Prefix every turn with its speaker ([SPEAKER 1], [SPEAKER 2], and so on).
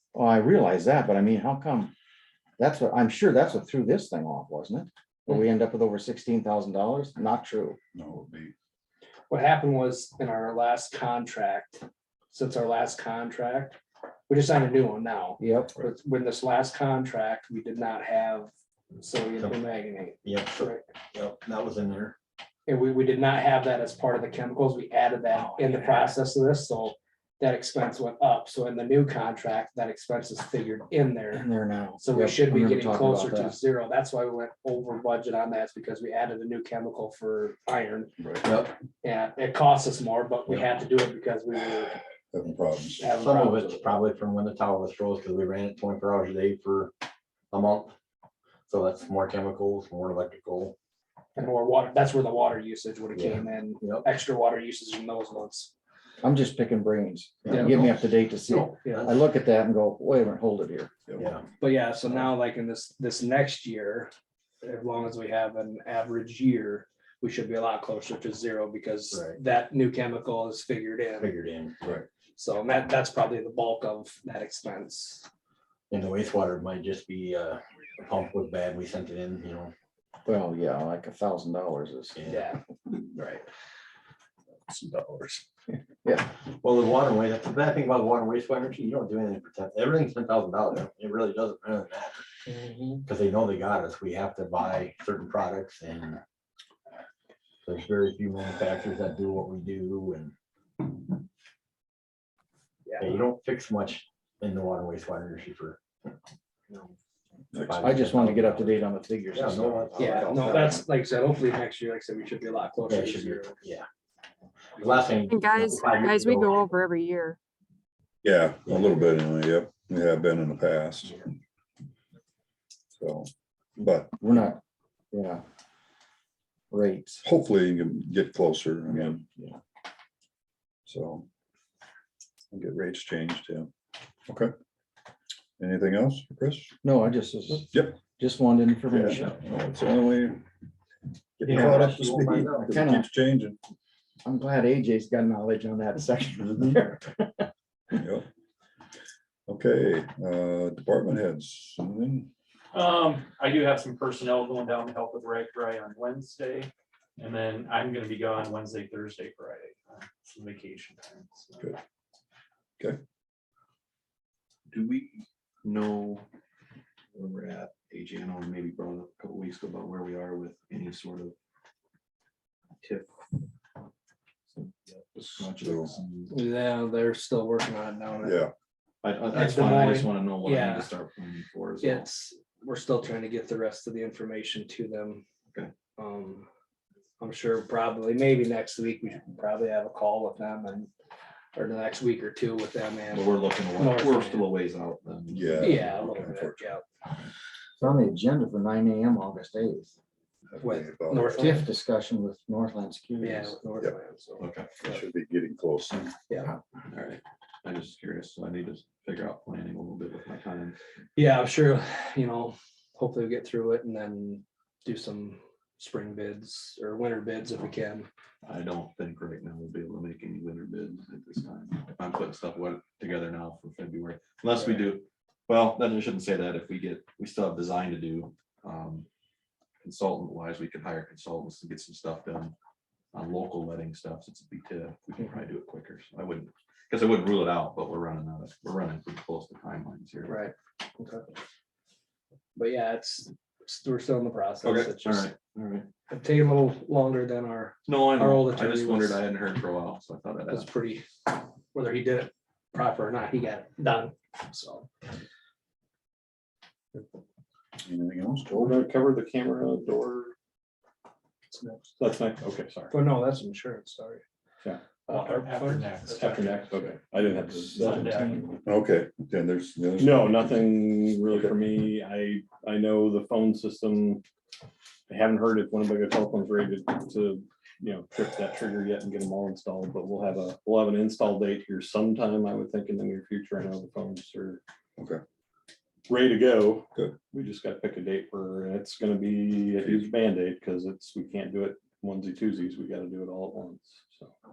[SPEAKER 1] Oh, I realize that, but I mean, how come? That's what, I'm sure that's what threw this thing off, wasn't it? But we end up with over sixteen thousand dollars? Not true.
[SPEAKER 2] No, it'd be,
[SPEAKER 3] what happened was in our last contract, since our last contract, we just signed a new one now.
[SPEAKER 1] Yep.
[SPEAKER 3] But when this last contract, we did not have sodium
[SPEAKER 4] Some-
[SPEAKER 3] permanganate.
[SPEAKER 4] Yep, so- yep, that was in there.
[SPEAKER 3] And we, we did not have that as part of the chemicals. We added
[SPEAKER 1] Oh,
[SPEAKER 3] that in the process of this, so that expense went up. So in the new contract, that expense is figured in there.
[SPEAKER 1] In there now.
[SPEAKER 3] So we
[SPEAKER 1] Yep, I
[SPEAKER 3] should be
[SPEAKER 1] remember
[SPEAKER 3] getting
[SPEAKER 1] talking about
[SPEAKER 3] closer to
[SPEAKER 1] that.
[SPEAKER 3] zero. That's why we went over budget on that, is because we added a new chemical for iron.
[SPEAKER 2] right,
[SPEAKER 4] Yep,
[SPEAKER 3] And it cost us more, but we had to do it because we were
[SPEAKER 2] having problems.
[SPEAKER 3] having
[SPEAKER 4] some of
[SPEAKER 3] problems.
[SPEAKER 4] it's
[SPEAKER 3] with it.
[SPEAKER 4] probably from when the tower was froze, because we ran it twenty-four hours a day for a month. So that's more chemicals, more electrical.
[SPEAKER 3] And more water, that's where the water usage would have came in,
[SPEAKER 4] Yep.
[SPEAKER 3] extra water usage in those months.
[SPEAKER 1] I'm just picking brains.
[SPEAKER 4] Yeah.
[SPEAKER 1] Give me up to date to see.
[SPEAKER 4] No,
[SPEAKER 3] Yeah.
[SPEAKER 1] I look at that and go, wait a minute, hold it here.
[SPEAKER 4] Yeah,
[SPEAKER 3] But yeah, so now like in this, this next year, as long as we have an average year, we should be a lot closer to zero because
[SPEAKER 4] Right.
[SPEAKER 3] that new chemical is figured in.
[SPEAKER 4] figured in.
[SPEAKER 3] So that, that's probably the bulk of that expense.
[SPEAKER 4] And the wastewater might just be, uh, the pump was bad, we sent it in, you know.
[SPEAKER 1] Well, yeah, like a thousand dollars is.
[SPEAKER 3] Yeah,
[SPEAKER 4] right.
[SPEAKER 2] Some dollars.
[SPEAKER 4] Well, the water waste, that's the bad thing about water and wastewater, you don't do anything for ten, everything's ten thousand dollars. It really doesn't, really matter.
[SPEAKER 3] Mm-hmm.
[SPEAKER 4] Because they know they got us, we have to buy certain products and. There's very few manufacturers that do what we do and yeah,
[SPEAKER 3] yeah.
[SPEAKER 4] you don't fix much in the water wastewater issue for.
[SPEAKER 1] I just wanted to get up to date on the figures. and
[SPEAKER 4] Yeah, no,
[SPEAKER 1] stuff.
[SPEAKER 3] Yeah, no, that's like I said, hopefully next year, like I said, we should be a lot
[SPEAKER 4] Yeah,
[SPEAKER 3] closer
[SPEAKER 4] it
[SPEAKER 3] to
[SPEAKER 4] should be,
[SPEAKER 3] zero.
[SPEAKER 4] yeah. The Last thing.
[SPEAKER 5] And guys,
[SPEAKER 4] five years
[SPEAKER 5] guys, we
[SPEAKER 4] ago-
[SPEAKER 5] go over every year.
[SPEAKER 2] Yeah, a little bit, anyway, yep, we have been in the past. So, but
[SPEAKER 1] We're not, yeah. Rates.
[SPEAKER 2] hopefully you can get closer, I mean,
[SPEAKER 1] Yeah.
[SPEAKER 2] so. and Get rates changed, yeah, okay. Anything else, Chris?
[SPEAKER 1] No, I just, this is-
[SPEAKER 2] Yep.
[SPEAKER 1] just wanted
[SPEAKER 2] Yeah,
[SPEAKER 1] information.
[SPEAKER 2] no, It's the only way. Get
[SPEAKER 4] Yeah.
[SPEAKER 2] caught up to
[SPEAKER 4] You won't
[SPEAKER 2] speed,
[SPEAKER 4] find out.
[SPEAKER 2] 'cause it
[SPEAKER 1] Kinda.
[SPEAKER 2] keeps changing.
[SPEAKER 1] I'm glad AJ's got knowledge on that
[SPEAKER 3] Mhm.
[SPEAKER 1] section there.
[SPEAKER 2] Yep. Okay, uh, department heads, anything?
[SPEAKER 6] Um, I do have some personnel going down to help with rag dry on Wednesday, and then I'm gonna be gone Wednesday, Thursday, Friday, uh, some vacation time. so.
[SPEAKER 2] Good.
[SPEAKER 7] do we know where we're at? AJ, I know we maybe brought it up a couple weeks ago about where we are with any sort of tip. Projects.
[SPEAKER 3] Yeah, they're still working on it now.
[SPEAKER 2] Yeah,
[SPEAKER 7] I, I- that's
[SPEAKER 3] the
[SPEAKER 7] fine. I just
[SPEAKER 3] moment,
[SPEAKER 7] wanna know what I need
[SPEAKER 3] yeah.
[SPEAKER 7] to start planning for. as well.
[SPEAKER 3] It's, we're still trying to get the rest of the information to them.
[SPEAKER 7] Okay.
[SPEAKER 3] Um, I'm sure probably, maybe next week, we should probably have a call with them and, or the next week or two with them
[SPEAKER 7] But
[SPEAKER 3] and,
[SPEAKER 7] we're looking, a
[SPEAKER 3] North
[SPEAKER 7] wa- we're
[SPEAKER 3] end.
[SPEAKER 7] still a ways out then.
[SPEAKER 2] yeah.
[SPEAKER 3] yeah, a little bit, yeah.
[SPEAKER 1] It's on the agenda for nine AM, August eighth.
[SPEAKER 2] That'd be
[SPEAKER 3] With
[SPEAKER 2] about-
[SPEAKER 3] Northland,
[SPEAKER 1] Fifth discussion with Northland
[SPEAKER 3] yeah,
[SPEAKER 1] Securities.
[SPEAKER 3] with Northland, so.
[SPEAKER 7] Okay,
[SPEAKER 2] we Should be getting close.
[SPEAKER 7] all right. I'm just curious, so I need to figure out planning a little bit with my time.
[SPEAKER 3] Yeah, I'm sure, you know, hopefully we get through it and then do some spring bids or winter bids if we can.
[SPEAKER 7] I don't think right now we'll be able to make any winter bids at this time. If I'm putting stuff what- together now for February, unless we
[SPEAKER 3] Right.
[SPEAKER 7] do, well, then I shouldn't say that. If we get, we still have design to do. um, Consultant wise, we could hire consultants to get some stuff done on local letting stuff since it'd be TIF. We can probably do it quicker. So I wouldn't, because I wouldn't rule it out, but we're running out of, we're running pretty close to timelines here.
[SPEAKER 3] Right. But yeah, it's, it's- we're still in the process.
[SPEAKER 7] Okay,
[SPEAKER 3] It's
[SPEAKER 7] all
[SPEAKER 3] just
[SPEAKER 7] right, all right.
[SPEAKER 3] It's taking a little longer than our,
[SPEAKER 7] No, I
[SPEAKER 3] Our old
[SPEAKER 7] know. I
[SPEAKER 3] attorney
[SPEAKER 7] just wondered,
[SPEAKER 3] was-
[SPEAKER 7] I hadn't heard for a while, so I thought I'd
[SPEAKER 3] that's
[SPEAKER 7] ask.
[SPEAKER 3] pretty, whether he did it proper or not, he got it done, so.
[SPEAKER 2] Anything else?
[SPEAKER 6] cover the camera door.
[SPEAKER 8] That's next, okay, sorry.
[SPEAKER 3] But no, that's insurance, sorry.
[SPEAKER 8] Yeah.
[SPEAKER 3] Uh, our-
[SPEAKER 6] After next.
[SPEAKER 8] After next, okay. I didn't have
[SPEAKER 6] Sunday.
[SPEAKER 8] to.
[SPEAKER 2] Okay, then there's. there's-
[SPEAKER 8] No, nothing really for me. I, I know the phone system. I haven't heard if one of the telephones ready to- to, you know, trip that trigger yet and get them all installed, but we'll have a, we'll have an install date here sometime, I would think, in the near future. I know the phones are.
[SPEAKER 2] Okay.
[SPEAKER 8] Ready to go.
[SPEAKER 2] Good.
[SPEAKER 8] We just gotta pick a date where it's gonna be a huge Band-Aid, because it's, we can't do it onesie twosies. We gotta do it all at once, so.